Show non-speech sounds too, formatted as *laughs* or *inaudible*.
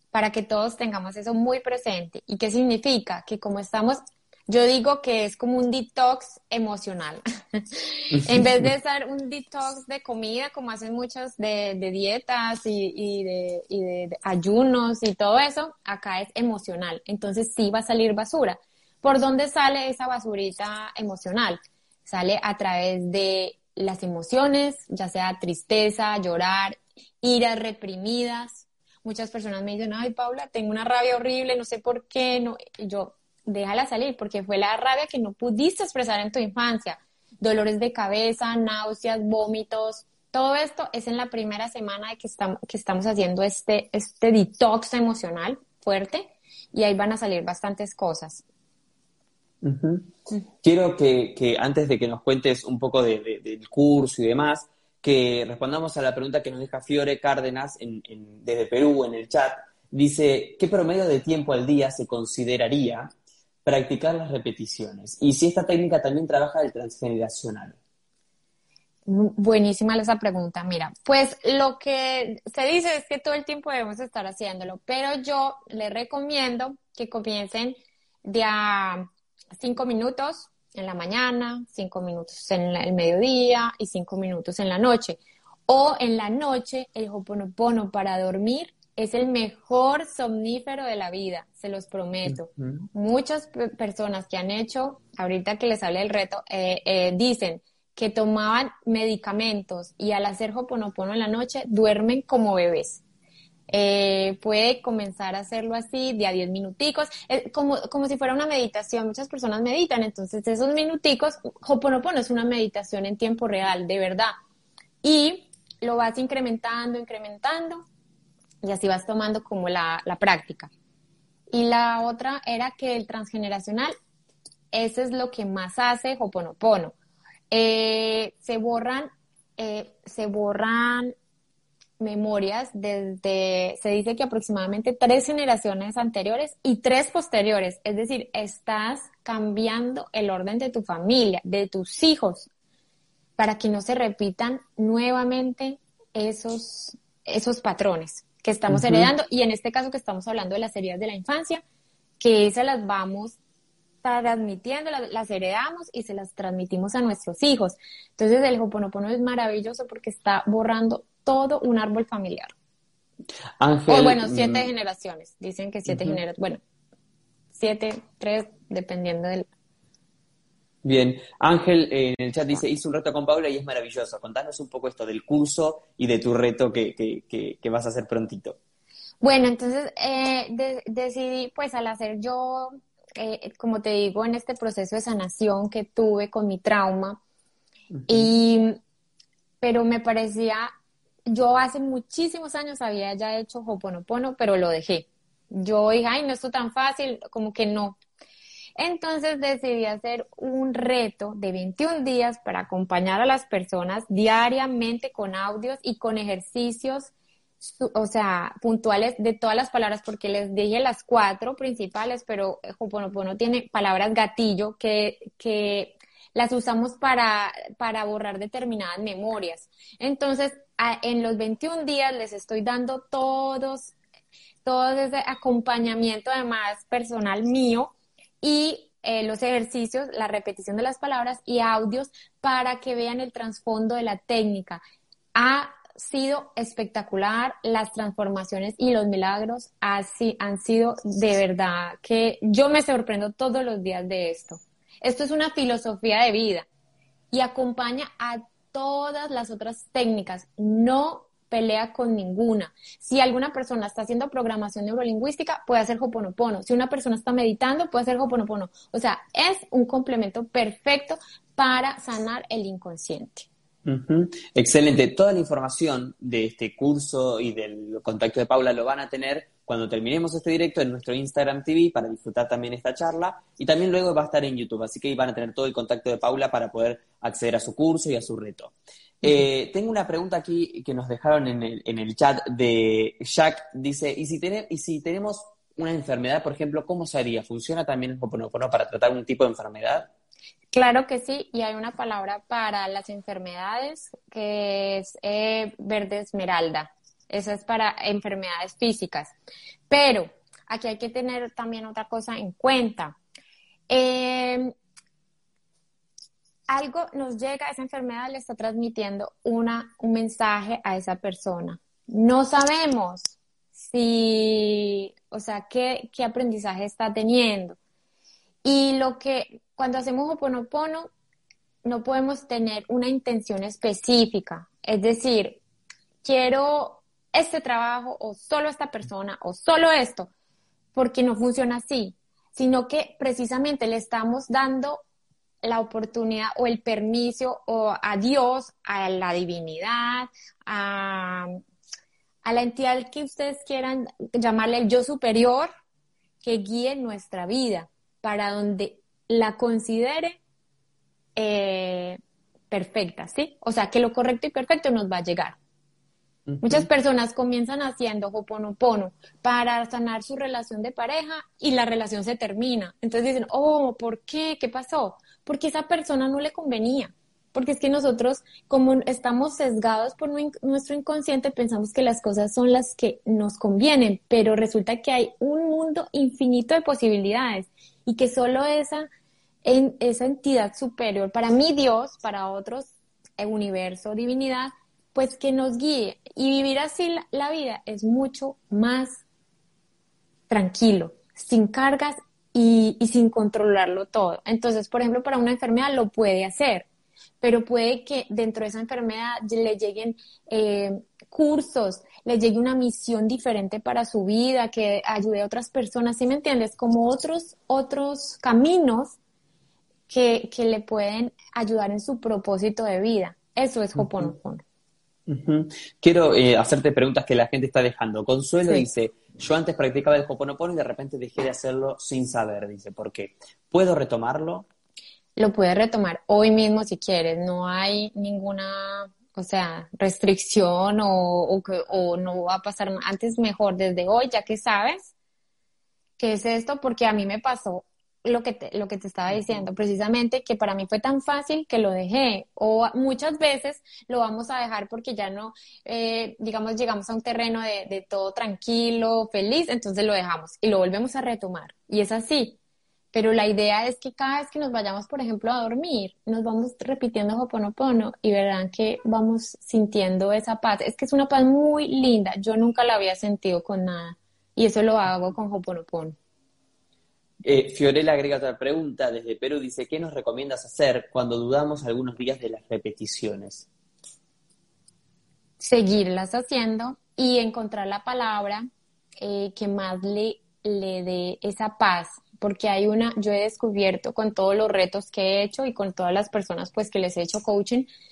para que todos tengamos eso muy presente. ¿Y qué significa? Que como estamos, yo digo que es como un detox emocional. *laughs* en vez de ser un detox de comida, como hacen muchos de, dietas y, de, de ayunos y todo eso, acá es emocional. Entonces sí va a salir basura. ¿Por dónde sale esa basurita emocional? Sale a través de las emociones, ya sea tristeza, llorar, iras reprimidas, muchas personas me dicen, ay Paula, tengo una rabia horrible, no sé por qué, no, yo, déjala salir, porque fue la rabia que no pudiste expresar en tu infancia. Dolores de cabeza, náuseas, vómitos, todo esto es en la primera semana de que, estamos, que estamos haciendo este, este detox emocional fuerte y ahí van a salir bastantes cosas. Quiero que, que, antes de que nos cuentes un poco del curso y demás, que respondamos a la pregunta que nos deja Fiore Cárdenas desde Perú en el chat. Dice, ¿qué promedio de tiempo al día se consideraría practicar las repeticiones? Y si esta técnica también trabaja el transgeneracional. Buenísima esa pregunta. Mira, pues lo que se dice es que todo el tiempo debemos estar haciéndolo, pero yo les recomiendo que comiencen de a cinco minutos en la mañana, cinco minutos en el mediodía y cinco minutos en la noche. O en la noche, el hoponopono para dormir es el mejor somnífero de la vida, se los prometo. Muchas personas que han hecho, ahorita que les sale el reto, eh, eh, dicen que tomaban medicamentos y al hacer hoponopono en la noche duermen como bebés. Eh, puede comenzar a hacerlo así, de a 10 minuticos, como, como si fuera una meditación. Muchas personas meditan, entonces esos minuticos, Hoponopono es una meditación en tiempo real, de verdad. Y lo vas incrementando, incrementando, y así vas tomando como la, la práctica. Y la otra era que el transgeneracional, eso es lo que más hace Hoponopono. Eh, se borran, eh, se borran memorias desde, se dice que aproximadamente tres generaciones anteriores y tres posteriores. Es decir, estás cambiando el orden de tu familia, de tus hijos, para que no se repitan nuevamente esos, esos patrones que estamos heredando. Y en este caso que estamos hablando de las heridas de la infancia, que esas las vamos transmitiendo, las, las, heredamos y se las transmitimos a nuestros hijos. Entonces el Hoponopono es maravilloso porque está borrando todo un árbol familiar. Ángel, o bueno, siete mm, generaciones, dicen que siete generaciones. Bueno, siete, tres, dependiendo del... Bien, Ángel en el chat dice, hice un reto con Paula y es maravilloso. Contanos un poco esto del curso y de tu reto que, que, que, vas a hacer prontito. Bueno, entonces eh, decidí, pues al hacer yo, eh, como te digo, en este proceso de sanación que tuve con mi trauma, y, pero me parecía, yo hace muchísimos años había ya hecho Hoponopono, pero lo dejé. Yo dije, ay, no es tan fácil, como que no. Entonces decidí hacer un reto de 21 días para acompañar a las personas diariamente con audios y con ejercicios, o sea, puntuales de todas las palabras, porque les dije las cuatro principales, pero Hoponopono tiene palabras gatillo que, que las usamos para, para borrar determinadas memorias. Entonces, en los 21 días les estoy dando todos, todo ese acompañamiento además personal mío y eh, los ejercicios, la repetición de las palabras y audios para que vean el trasfondo de la técnica. Ha sido espectacular, las transformaciones y los milagros así han sido de verdad que yo me sorprendo todos los días de esto. Esto es una filosofía de vida y acompaña a todas las otras técnicas. No pelea con ninguna. Si alguna persona está haciendo programación neurolingüística, puede hacer Hoponopono. Si una persona está meditando, puede hacer Hoponopono. O sea, es un complemento perfecto para sanar el inconsciente. Excelente. Toda la información de este curso y del contacto de Paula lo van a tener cuando terminemos este directo en nuestro Instagram TV para disfrutar también esta charla y también luego va a estar en YouTube, así que ahí van a tener todo el contacto de Paula para poder acceder a su curso y a su reto. Eh, tengo una pregunta aquí que nos dejaron en el, en el chat de Jack, dice, ¿y si, y si tenemos una enfermedad, por ejemplo, cómo se haría? ¿Funciona también el Hoponopono para tratar un tipo de enfermedad? Claro que sí, y hay una palabra para las enfermedades que es eh, verde esmeralda. Eso es para enfermedades físicas. Pero aquí hay que tener también otra cosa en cuenta. Em, algo nos llega, esa enfermedad le está transmitiendo una, un mensaje a esa persona. No sabemos si, o sea, qué, qué aprendizaje está teniendo. Y lo que, cuando hacemos Hoponopono, no podemos tener una intención específica. Es decir, quiero este trabajo o solo esta persona o solo esto, porque no funciona así, sino que precisamente le estamos dando la oportunidad o el permiso o a Dios, a la divinidad, a, a la entidad que ustedes quieran llamarle el yo superior, que guíe nuestra vida para donde la considere eh, perfecta, ¿sí? O sea, que lo correcto y perfecto nos va a llegar. Muchas personas comienzan haciendo hoponopono para sanar su relación de pareja y la relación se termina. Entonces dicen, oh, ¿por qué? ¿Qué pasó? Porque esa persona no le convenía. Porque es que nosotros, como estamos sesgados por nuestro inconsciente, pensamos que las cosas son las que nos convienen, pero resulta que hay un mundo infinito de posibilidades y que solo esa, esa entidad superior, para mí Dios, para otros, el universo, divinidad, pues que nos guíe. Y vivir así la, vida es mucho más tranquilo, sin cargas y, sin controlarlo todo. Entonces, por ejemplo, para una enfermedad lo puede hacer, pero puede que dentro de esa enfermedad le lleguen eh, cursos, le llegue una misión diferente para su vida, que ayude a otras personas, ¿sí me entiendes? Como otros, otros caminos que, que le pueden ayudar en su propósito de vida. Eso es Hoponopono. Quiero eh, hacerte preguntas que la gente está dejando. Consuelo dice, yo antes practicaba el Hoponopono y de repente dejé de hacerlo sin saber, dice, ¿por qué? ¿Puedo retomarlo? Lo puedes retomar hoy mismo si quieres, no hay ninguna, o sea, restricción o, o no va a pasar antes mejor desde hoy, ya que sabes qué es esto, porque a mí me pasó lo que te, lo que te estaba diciendo, precisamente que para mí fue tan fácil que lo dejé. O muchas veces lo vamos a dejar porque ya no, eh, digamos, llegamos a un terreno de, de, todo tranquilo, feliz, entonces lo dejamos y lo volvemos a retomar. Y es así. Pero la idea es que cada vez que nos vayamos, por ejemplo, a dormir, nos vamos repitiendo Hoponopono y verán que vamos sintiendo esa paz. Es que es una paz muy linda. Yo nunca la había sentido con nada. Y eso lo hago con Hoponopono. Eh, Fiorella agrega otra pregunta desde Perú, dice, ¿qué nos recomiendas hacer cuando dudamos algunos días de las repeticiones? Seguirlas haciendo y encontrar la palabra eh, que más le, le dé esa paz, porque hay una, yo he descubierto con todos los retos que he hecho y con todas las personas pues que les he hecho coaching,